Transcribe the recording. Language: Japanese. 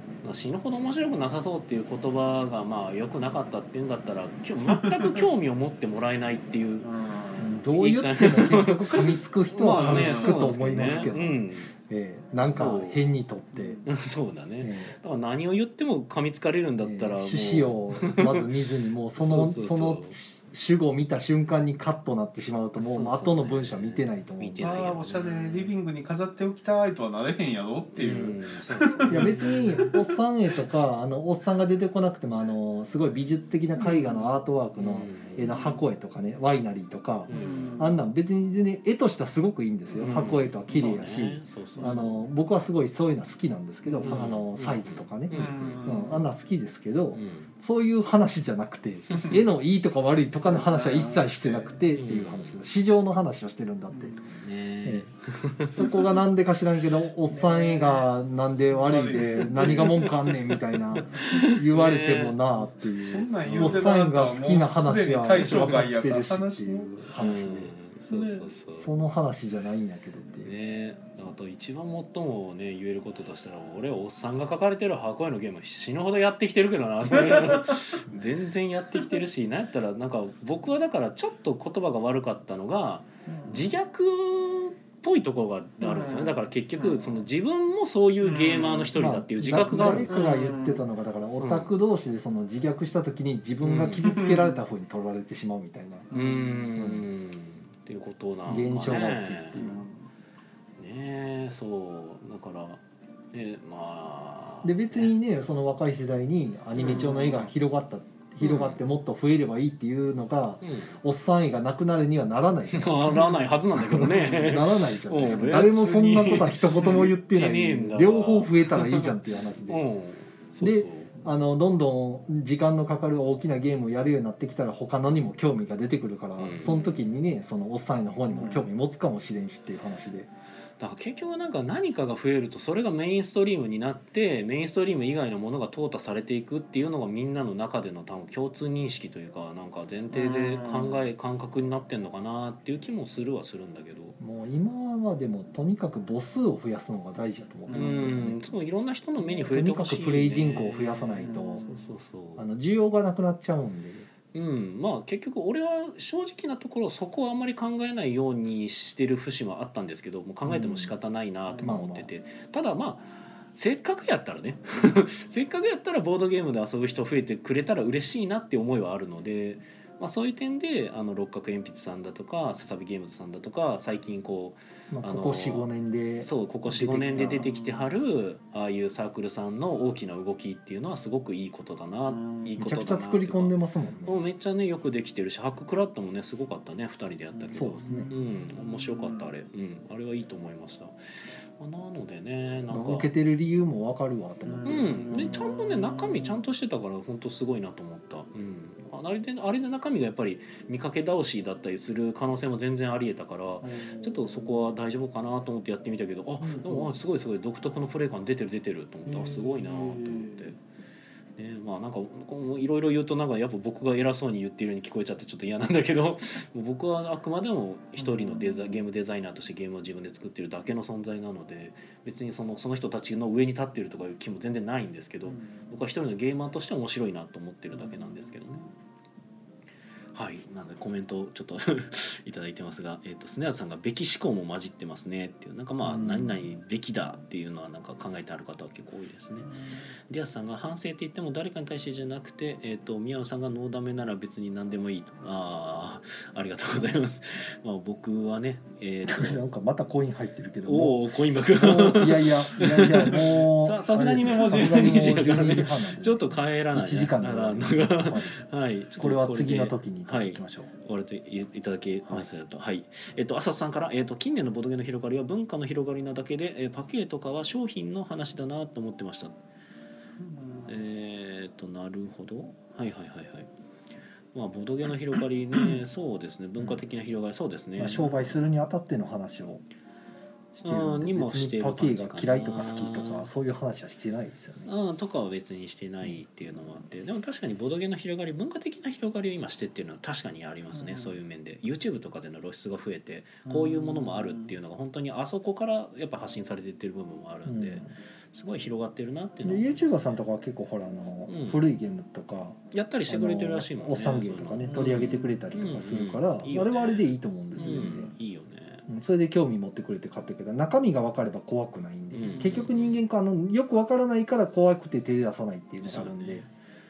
まあ、死ぬほど面白くなさそうっていう言葉がまあ良くなかったっていうんだったらきょ全く興味を持ってもらえないっていう ううんんどう言っても結局噛みつく人はまあ噛ねみつそうくなんとです思いますけけどどねええなんか変にとって、うん そうだねええだから何を言っても噛みつかれるんだったらもう、趣旨をまず見ずにもうその そうそうそそうの主語を見た瞬間にカッとなってしまうともうそうそう後の文章見てないと思う見てあないあおしゃれリビングに飾っておきたいとはなれへんやろっていう、んそうそういや別におっさん絵 とかあのおっさんが出てこなくてもあのすごい美術的な絵画のアートワークの絵の箱絵とかねワイナリーとかうんあんなん別に全然絵としてはすごくいいんですようん箱絵とは綺麗やし、そうねそうそうそうあの僕はすごいそういうのは好きなんですけど、うんあのサイズとかね、うんうんあんなん好きですけど、うんそういう話じゃなくて絵のいいとか悪いとかの話は一切してなくてっていう話です市場の話をしてるんだって、ねええそこがなんでか知らんけどおっさん映画なんで悪いで何が文句あんねんみたいな言われてもなあっていそうんなん言おうってさなんんがか好きなもうす話でには対象分か外やっかてらるしって話いのう話でそうそうそうその話じゃないんやけどっていうねあと一番最もね言えることとしたら俺おっさんが書かれてる箱絵のゲーム死ぬほどやってきてるけど な全然やってきてるしなんやったらなんか僕はだからちょっと言葉が悪かったのが自虐っぽいところがあるんですよね、うんだから結局その自分もそういうゲーマーの一人だっていう自覚があるんですよ、まあ誰かが言ってたのがだからオタク同士でその自虐した時に自分が傷つけられた風に取られてしまうみたいなうーんっていうことなんかね現象が起きるっていうねえそうだからねまあで別にねその若い世代にアニメ調の絵が広がった広がってもっと増えればいいっていうのがうんおっさん絵がなくなるにはならないじゃないですかならないはずなんだけどな ね。らないじゃないですうかん誰もそんなことは一言も言ってな言ってねえんだい両方増えたらいいじゃんっていう話うでん。そうであのどんどん時間のかかる大きなゲームをやるようになってきたら他のにも興味が出てくるからうんその時にねそのおっさん絵の方にも興味持つかもしれんしっていう話でそうだから結局なんか何かが増えるとそれがメインストリームになってメインストリーム以外のものが淘汰されていくっていうのがみんなの中での多分共通認識というかなんか前提で考え感覚になってんのかなっていう気もするはするんだけど。もう今はでもとにかく母数を増やすのが大事だと思っうてますけどねん、そういろんな人の目にと触れてにほかしい、くね。プレイ人口を増やさないと、うんそうそうそう。あの需要がなくなっちゃうんでうん、まあ結局俺は正直なところそこはあんまり考えないようにしてる節はあったんですけどもう考えても仕方ないなとか思ってて、ただまあせっかくやったらねせっかくやったらボードゲームで遊ぶ人増えてくれたら嬉しいなって思いはあるので、まあ、そういう点であの六角鉛筆さんだとかささびゲームズさんだとか最近こうまあ、あのここ45年でそうここ出てきた45年で出てきてはるああいうサークルさんの大きな動きっていうのはすごくいいことだな、うんいいめこちゃとだくちゃな作り込んでもますもんね、うめっちゃねよくできてるしハッククラットもねすごかったね2人でやったけどそうですねうん面白かったあれ、うん、あれはいいと思いました、まあなのでねなんか受けてる理由もわかるわと思っうて、ん、でちゃんとね中身ちゃんとしてたから本当すごいなと思った、うん、あれであれで中身がやっぱり見かけ倒しだったりする可能性も全然ありえたから、ちょっとそこは大丈夫かなと思ってやってみたけどあうんでもあすごいすごい独特のプレー感出てる出てると思ってうあんすごいなと思って。ね、まあなんかこういろいろ言うとなんかやっぱ僕が偉そうに言ってるように聞こえちゃってちょっと嫌なんだけどもう僕はあくまでも一人のデザゲームデザイナーとしてゲームを自分で作ってるだけの存在なので別にそのその人たちの上に立ってるとかいう気も全然ないんですけど僕は一人のゲーマーとして面白いなと思ってるだけなんですけどね。はい、なのでコメントをちょっと いただいてますが、えっ、とスネアさんがべき思考も混じってますねっていうなんかまあうん何々べきだっていうのはなんか考えてある方は結構多いですね。ディアスさんが反省って言っても誰かに対してじゃなくて、えっ、と宮野さんがノーダメなら別に何でもいいと。ああ、ありがとうございます。 まあ僕はね、えっ、 なんかまたコイン入ってるけとどもおおコインバック。ういやいやいやいやもうささすがにねもうさすがに12時だからね12時半なん でちょっと帰らない、 1時間ななら ら、んのが。はい、はい、ちょっとこれは次ので時に行きましょう、終わりといいただきましたと、はいえっと浅田さんから、えっと「近年のボドゲの広がりは文化の広がりなだけで、えーパケとかは商品の話だなと思ってました」えっとなるほどはいはいはいはいまあボドゲの広がり ねそうですね文化的な広がりそうですね、まあ、商売するにあたっての話をしてるうんんにでも別してるにパ感ケじかなが嫌いとか好きとかそういう話はしてないですよねうん、とかは別にしてないっていうのもあってでも確かにボドゲの広がり文化的な広がりを今してっていうのは確かにありますね、うんそういう面で YouTube とかでの露出が増えてこういうものもあるっていうのが本当にあそこからやっぱ発信されていってる部分もあるんで、うんすごい広がってるなっていうでのは YouTuber さんとかは結構ほらあの、うん古いゲームとかやったりしてくれてるらしいもんねあのおっさんゲームとかねそういうの取り上げてくれたりとかするから、うんうんいいよあねれはあれでいいと思うんですうよね、んいいよねうんそれで興味持ってくれて買ってくれた中身が分かれば怖くないんで、うん結局人間かあのよく分からないから怖くて手出さないっていうのがあるんで,、そうだね